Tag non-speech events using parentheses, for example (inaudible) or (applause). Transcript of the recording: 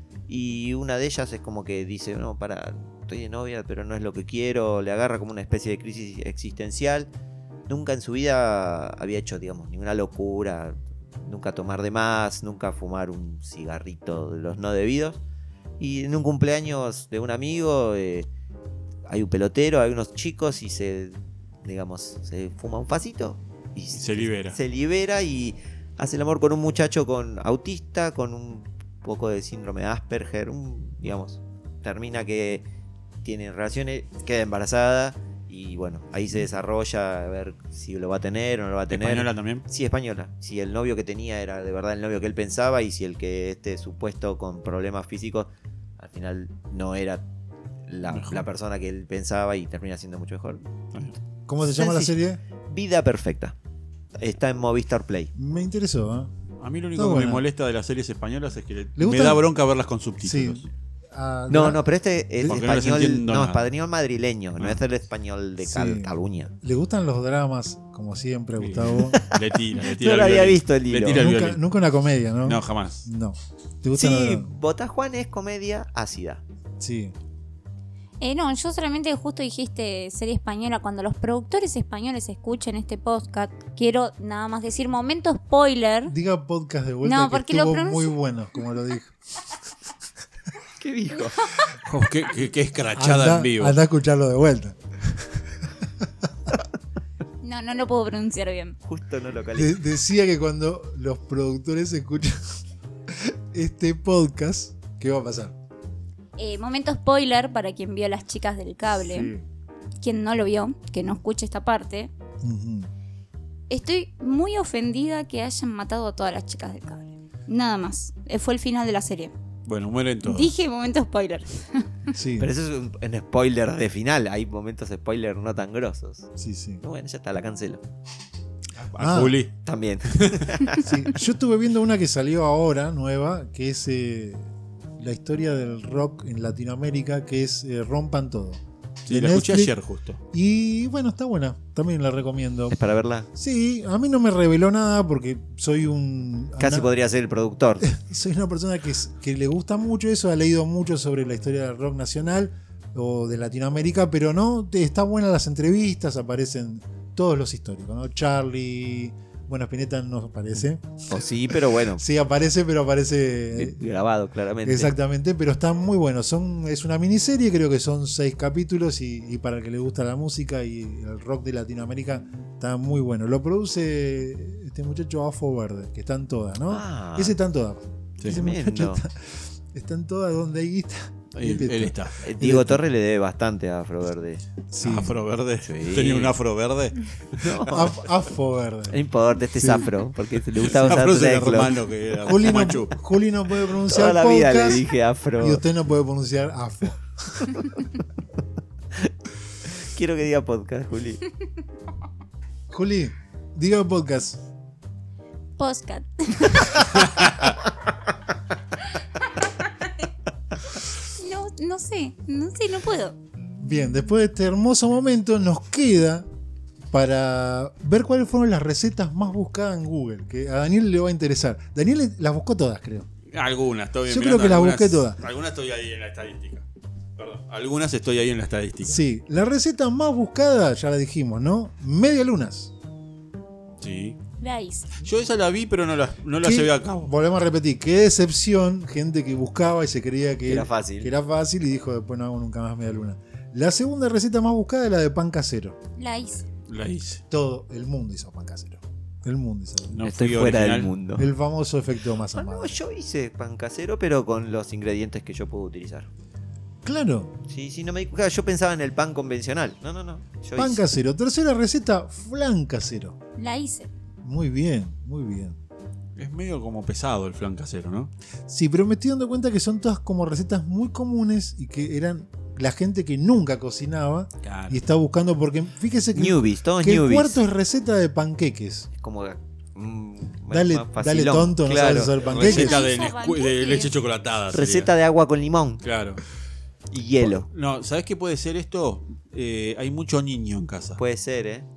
Y una de ellas es como que dice, no, para, estoy de novia, pero no es lo que quiero. Le agarra como una especie de crisis existencial. Nunca en su vida había hecho, digamos, ninguna locura. Nunca tomar de más, nunca fumar un cigarrito de los no debidos. Y en un cumpleaños de un amigo eh, hay un pelotero, hay unos chicos y se, digamos, se fuma un pasito. Y se libera. Se libera y hace el amor con un muchacho con autista, con un poco de síndrome de Asperger, un- digamos, termina que tiene relaciones, queda embarazada y bueno, ahí se desarrolla a ver si lo va a tener o no lo va a tener. Española también. Sí, española. Si el novio que tenía era de verdad el novio que él pensaba y si el que este supuesto con problemas físicos al final no era la, Mejor. la persona que él pensaba y termina siendo mucho mejor. ¿Cómo se llama la Sencillo. serie? Vida perfecta. Está en Movistar Play. Me interesó, ¿eh? A mí lo único Está que buena. me molesta de las series españolas es que le- me gustan? da bronca verlas con subtítulos. Sí. Ah, No, la- no, pero este es Porque no les español, entiendo no, nada. español madrileño, no Ah. es el español de Cal- Sí. Cataluña. Le gustan los dramas, como siempre, Sí. (laughs) Gustavo. Le (laughs) tira, le tira. No el lo había violín. visto el Le hilo. tira el nunca, violín. nunca una comedia, ¿no? No, jamás. No. ¿Te gustan los Sí, dramas? Bota Juan es comedia ácida. Sí. Eh, no, yo solamente justo dijiste serie española. Cuando los productores españoles escuchen este podcast, quiero nada más decir momento spoiler. Diga podcast de vuelta ¿Eh? que No, porque lo estuvo pronuncio- muy bueno, como lo dijo. ¿Qué dijo? Oh, qué, qué- qué escrachada Andá- en vivo. andá a escucharlo de vuelta. No, no lo puedo pronunciar bien. Justo no lo De- califico. decía que cuando los productores escuchan (laughs) este podcast, ¿qué va a pasar? Eh, momento spoiler para quien vio a las chicas del cable. Quien no lo vio, que no escuche esta parte. Ujú. Estoy muy ofendida que hayan matado a todas las chicas del cable. Nada más. Eh, Fue el final de la serie. Bueno, mueren todos. Dije momento spoiler. Sí, Pero eso es un, un spoiler de final. Hay momentos spoiler no tan grosos. sí, sí. Bueno, ya está, la cancelo. A Ah. Juli. También. (laughs) Sí, Yo estuve viendo una que salió ahora, nueva, que es eh, la historia del rock en Latinoamérica, que es eh, Rompan Todo. Sí, De la escuché Netflix. ayer justo. Y bueno, está buena, también la recomiendo. Es para verla. Sí, a mí no me reveló nada porque soy un... Casi una- podría ser (laughs) el productor. soy una persona que, es- que le gusta mucho eso, ha leído mucho sobre la historia del rock nacional o de Latinoamérica, pero no, te- está buena las entrevistas, aparecen todos los históricos, ¿no? Charlie, bueno, Spinetta no aparece. O sí, pero bueno. Sí, aparece, pero aparece... eh, Grabado, claramente. Exactamente, pero está muy bueno. Son, es una miniserie, creo que son seis capítulos y, y para el que le gusta la música y el rock de Latinoamérica, está muy bueno. Lo produce este muchacho Afo Verde, que están todas, ¿no? Ah. Ese están todas. Ese muchacho Tremendo. está- están todas donde hay guita. Él, él está. Eh, Diego Torres le debe bastante a Afroverde. Sí. Afro verde. Sí. Tenía un afro verde. Af- Afo Verde. No importa, este es afro, porque (laughs) le gustaba usar Afro es el teclo. hermano que era Juli no, Machu. Juli no puede Toda pronunciar la vida le podcast dije afro. y usted no puede pronunciar Afo. Quiero que diga podcast, Juli. Juli, diga el podcast. (laughs) Postcat. no, no sé, no sé, no puedo. Bien, después de este hermoso momento nos queda para ver cuáles fueron las recetas más buscadas en Google, que a Daniel le va a interesar. Daniel las buscó todas, creo. Algunas, estoy Yo mirando creo que las algunas- busqué todas. Algunas estoy ahí en la estadística. Perdón. Algunas estoy ahí en la estadística. Sí. Sí, la receta más buscada, ya la dijimos, ¿no? Media lunas. Nice. Yo esa la vi, pero no la, no la Qué- llevé a cabo. Volvemos a repetir, qué decepción, gente que buscaba y se creía que Era fácil. que era fácil y dijo después no hago nunca más media luna. La segunda receta más buscada es la de pan casero. Nice. La hice. Todo el mundo hizo pan casero. El mundo hizo. No Estoy fui fuera original. del mundo. El famoso efecto más Ah, no, amado. yo hice pan casero, pero con los ingredientes que yo puedo utilizar. Claro, Sí, sí, no me di cuenta. Yo pensaba en el pan convencional. No, no, no. Yo Pan hice- casero. Tercera receta, flan casero. La hice. Muy bien, muy bien. Es medio como pesado el flan casero, ¿no? Sí, pero me estoy dando cuenta que son todas como recetas muy comunes y que eran la gente que nunca cocinaba Claro. y está buscando porque fíjese que, Newbies, todos que el newbies. cuarto es receta de panqueques. Es como. mm, más- Dale, más dale facilón. tonto, no Claro. sabes hacer (laughs) panqueques. Receta ¿Qué de, hizo Nescu- panqueques? de leche chocolatada. sería. Receta de agua con limón Claro. y hielo. No, ¿sabes qué puede ser esto? Eh, hay mucho niño en casa. Puede ser, ¿eh?